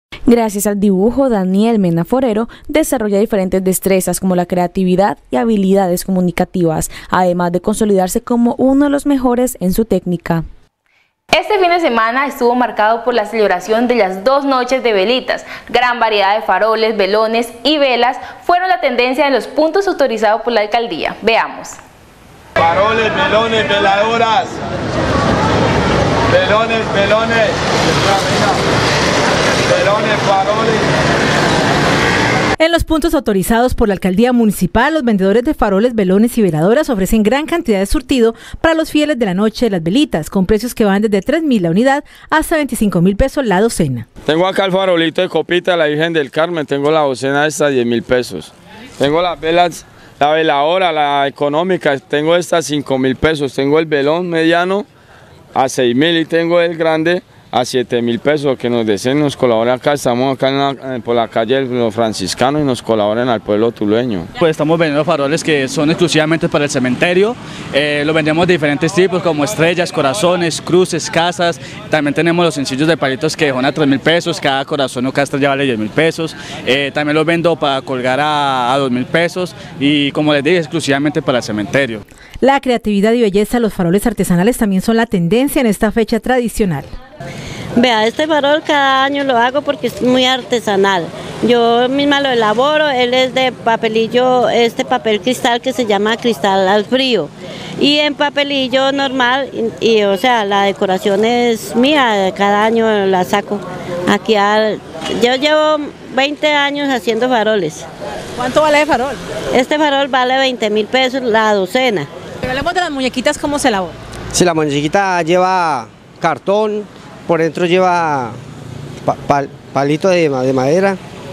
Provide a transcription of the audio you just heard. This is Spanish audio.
Gracias al dibujo, Daniel Mena Forero desarrolla diferentes destrezas como la creatividad y habilidades comunicativas, además de consolidarse como uno de los mejores en su técnica. Este fin de semana estuvo marcado por la celebración de las dos noches de velitas. Gran variedad de faroles, velones y velas fueron la tendencia en los puntos autorizados por la alcaldía. Veamos. Faroles, velones, veladoras. Velones, velones. Velones, faroles. En los puntos autorizados por la alcaldía municipal, los vendedores de faroles, velones y veladoras ofrecen gran cantidad de surtido para los fieles de la noche de las velitas, con precios que van desde 3 mil la unidad hasta 25 mil pesos la docena. Tengo acá el farolito de copita, la Virgen del Carmen, tengo la docena esta 10 mil pesos. Tengo las velas la veladora, la económica, tengo esta 5 mil pesos. Tengo el velón mediano a 6 mil y tengo el grande a 7 mil pesos que nos deseen, nos colaboren acá. Estamos acá eh, por la calle de los franciscanos y nos colaboren al pueblo tulueño. Pues estamos vendiendo faroles que son exclusivamente para el cementerio. Eh, los vendemos de diferentes tipos como estrellas, corazones, cruces, casas. También tenemos los sencillos de palitos que son a 3 mil pesos. Cada corazón o cada estrella vale 10 mil pesos. Eh, también los vendo para colgar a, a 2 mil pesos y como les dije, exclusivamente para el cementerio. La creatividad y belleza de los faroles artesanales también son la tendencia en esta fecha tradicional. Vea, este farol cada año lo hago porque es muy artesanal. Yo misma lo elaboro, él es de papelillo, este papel cristal que se llama cristal al frío. Y en papelillo normal, y, o sea, la decoración es mía, cada año la saco. Aquí yo llevo 20 años haciendo faroles. ¿Cuánto vale el farol? Este farol vale 20 mil pesos la docena. Hablemos de las muñequitas, ¿cómo se elabora? Si la muñequita lleva cartón, por dentro lleva palito de, madera